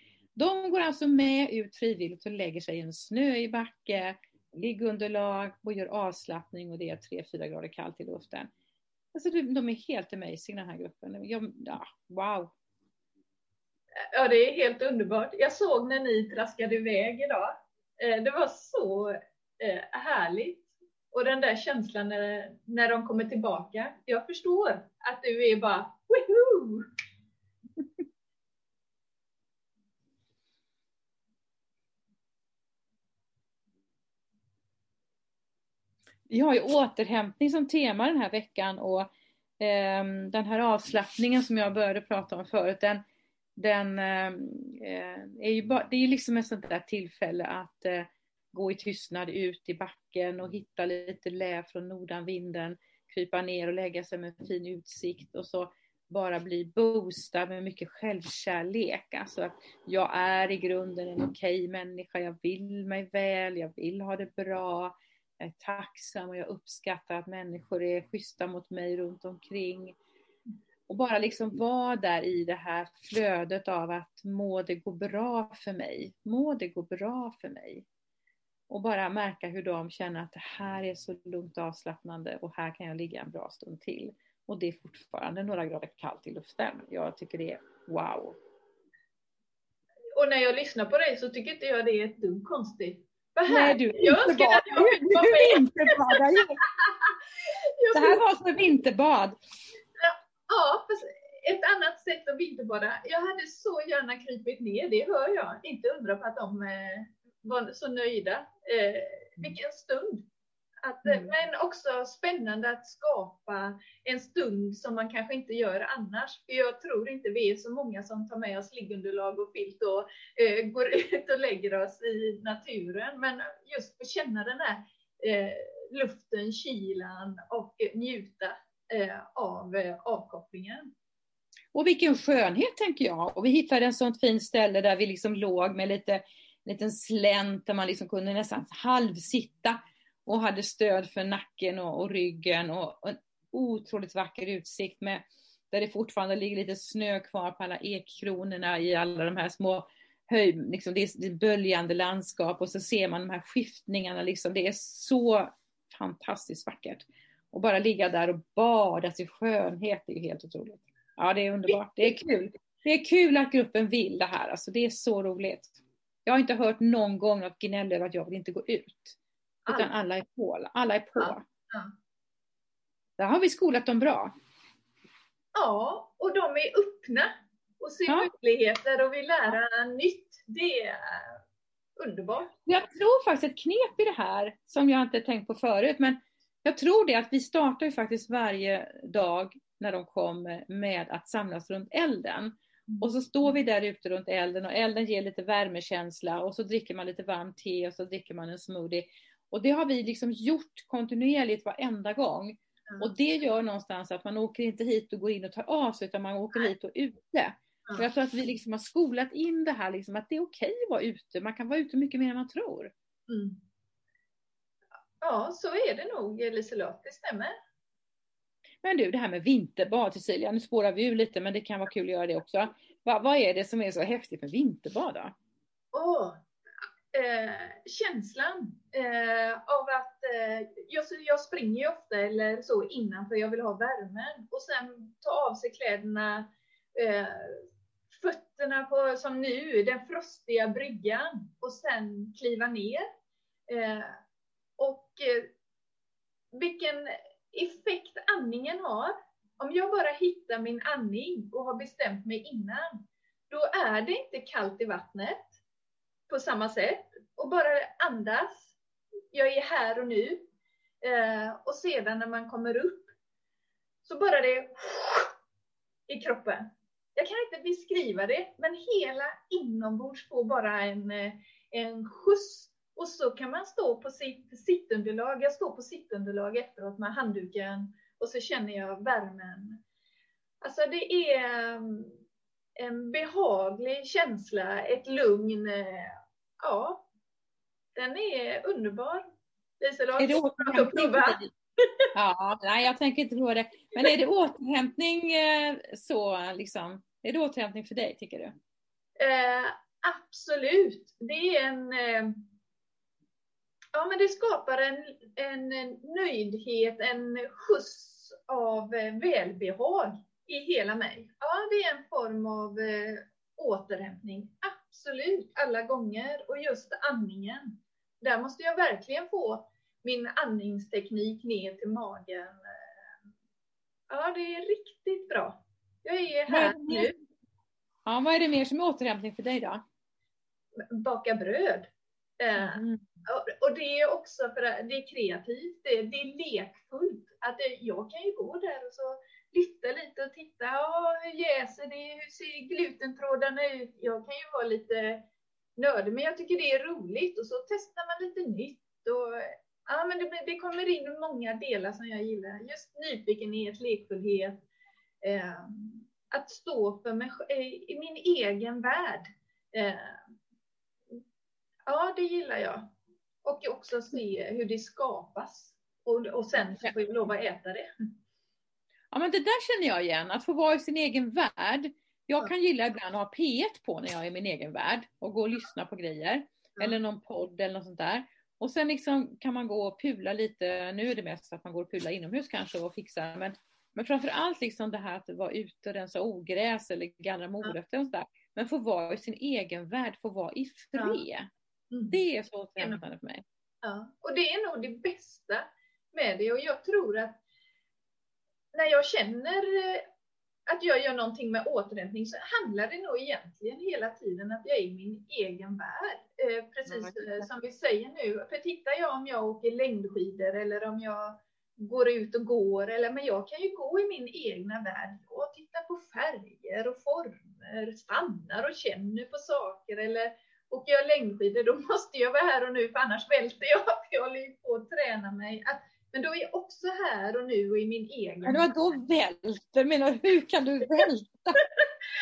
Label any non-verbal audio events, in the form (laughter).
De går alltså med ut frivilligt och lägger sig i en snöig backe, liggunderlag och gör avslappning och det är 3-4 grader kallt i luften. Alltså de är helt amazing den här gruppen. Jag, ja, wow! Ja, det är helt underbart. Jag såg när ni traskade iväg idag. Eh, det var så eh, härligt. Och den där känslan när, när de kommer tillbaka. Jag förstår att du är bara Vi har ju återhämtning som tema den här veckan och eh, den här avslappningen som jag började prata om förut, den, den ehm, eh, är ju bara, det är liksom ett sånt där tillfälle att eh, gå i tystnad ut i backen och hitta lite lä från nordanvinden, krypa ner och lägga sig med fin utsikt och så bara bli boostad med mycket självkärlek. Alltså att jag är i grunden en okej okay människa, jag vill mig väl, jag vill ha det bra, jag är tacksam och jag uppskattar att människor är schyssta mot mig runt omkring. Och bara liksom vara där i det här flödet av att må det gå bra för mig. Må det gå bra för mig. Och bara märka hur de känner att det här är så lugnt och avslappnande och här kan jag ligga en bra stund till. Och det är fortfarande några grader kallt i luften. Jag tycker det är wow. Och när jag lyssnar på dig så tycker inte jag det är ett dugg konstigt. Nej, du jag önskar att jag fick vara med. Det här var som vinterbad. Ja, fast ett annat sätt att vinterbada. Jag hade så gärna krypit ner, det hör jag. Inte undra på att de eh, var så nöjda. Eh, vilken stund! Att, eh, mm. Men också spännande att skapa en stund som man kanske inte gör annars. För jag tror inte vi är så många som tar med oss liggunderlag och filt och eh, går (laughs) ut och lägger oss i naturen. Men just få känna den här eh, luften, kylan och njuta eh, av eh, avkopplingen. Och vilken skönhet tänker jag. Och vi hittade en sånt fint ställe där vi liksom låg med lite en liten slänt där man liksom kunde nästan halvsitta och hade stöd för nacken och, och ryggen och, och, en otroligt vacker utsikt med där det fortfarande ligger lite snö kvar på alla ekkronorna i alla de här små höj, liksom det, är, det är böljande landskap och så ser man de här skiftningarna liksom. Det är så fantastiskt vackert. Och bara ligga där och badas i skönhet det är helt otroligt. Ja, det är underbart. Det är kul. Det är kul att gruppen vill det här. Alltså, det är så roligt. Jag har inte hört någon gång något gnäll över att jag vill inte gå ut. Utan alla är på. Alla är på. Ja. Ja. Där har vi skolat dem bra. Ja, och de är öppna och ser ja. möjligheter och vill lära nytt. Det är underbart. Jag tror faktiskt ett knep i det här, som jag inte tänkt på förut, men jag tror det att vi startar ju faktiskt varje dag när de kommer med att samlas runt elden. Mm. Och så står vi där ute runt elden och elden ger lite värmekänsla och så dricker man lite varmt te och så dricker man en smoothie. Och det har vi liksom gjort kontinuerligt varenda gång. Mm. Och det gör någonstans att man åker inte hit och går in och tar av sig utan man åker hit och ute. Mm. Och jag tror att vi liksom har skolat in det här liksom, att det är okej att vara ute. Man kan vara ute mycket mer än man tror. Mm. Ja, så är det nog Liselott, det stämmer. Men du, det här med vinterbad Cecilia, nu spårar vi ur lite men det kan vara kul att göra det också. Va, vad är det som är så häftigt med vinterbad då? Oh, eh, känslan eh, av att eh, jag, jag springer ju ofta eller så innan för jag vill ha värmen och sen ta av sig kläderna, eh, fötterna på, som nu, den frostiga bryggan och sen kliva ner. Eh, och eh, vilken effekt andningen har. Om jag bara hittar min andning och har bestämt mig innan, då är det inte kallt i vattnet på samma sätt. Och bara andas. Jag är här och nu. Eh, och sedan när man kommer upp, så bara det i kroppen. Jag kan inte beskriva det, men hela inombords får bara en, eh, en skjuts och så kan man stå på sitt sittunderlag. Jag står på sittunderlag efteråt med handduken och så känner jag värmen. Alltså det är mm, en behaglig känsla, ett lugn. Eh, Ja, den är underbar. Liselott, är det återhämtning? Ja, nej jag tänker inte på det. Men är det återhämtning eh, så liksom Är det återhämtning för dig, tycker du? Eh, absolut. Det är en... Eh, ja, men det skapar en, en nöjdhet, en skjuts av eh, välbehag i hela mig. Ja, det är en form av eh, återhämtning. Absolut, alla gånger. Och just andningen. Där måste jag verkligen få min andningsteknik ner till magen. Ja, det är riktigt bra. Jag är här nu. Ja, vad är det mer som är återhämtning för dig då? Baka bröd. Mm. Och det är också för att det är kreativt, det är, är lekfullt. Att jag kan ju gå där och så lite och titta, hur jäser det, hur ser glutentrådarna ut? Jag kan ju vara lite nördig, men jag tycker det är roligt och så testar man lite nytt. Och, ja, men det, det kommer in många delar som jag gillar. Just nyfikenhet, lekfullhet, eh, att stå för mig eh, i min egen värld. Eh, ja, det gillar jag. Och också se hur det skapas. Och, och sen så får jag lov att äta det. Ja men det där känner jag igen, att få vara i sin egen värld. Jag kan gilla ibland att ha P1 på när jag är i min egen värld och gå och lyssna på grejer. Eller någon podd eller något sånt där. Och sen liksom kan man gå och pula lite, nu är det mest att man går och pular inomhus kanske och fixar, men, men framförallt liksom det här att vara ute och rensa ogräs eller gallra morötter och sådär. Men få vara i sin egen värld, få vara i fred. Mm. Det är så återhämtande för mig. Ja, och det är nog det bästa med det och jag tror att när jag känner eh, att jag gör någonting med återhämtning så handlar det nog egentligen hela tiden att jag är i min egen värld. Eh, precis mm. som vi säger nu. För tittar jag om jag åker längdskidor eller om jag går ut och går, eller men jag kan ju gå i min egna värld och titta på färger och former, stannar och känner på saker eller åker jag längdskidor då måste jag vara här och nu för annars välter jag. (laughs) Jag håller ju på att träna mig. Att men då är jag också här och nu och i min egen... Men vadå välter? Menar hur kan du välta?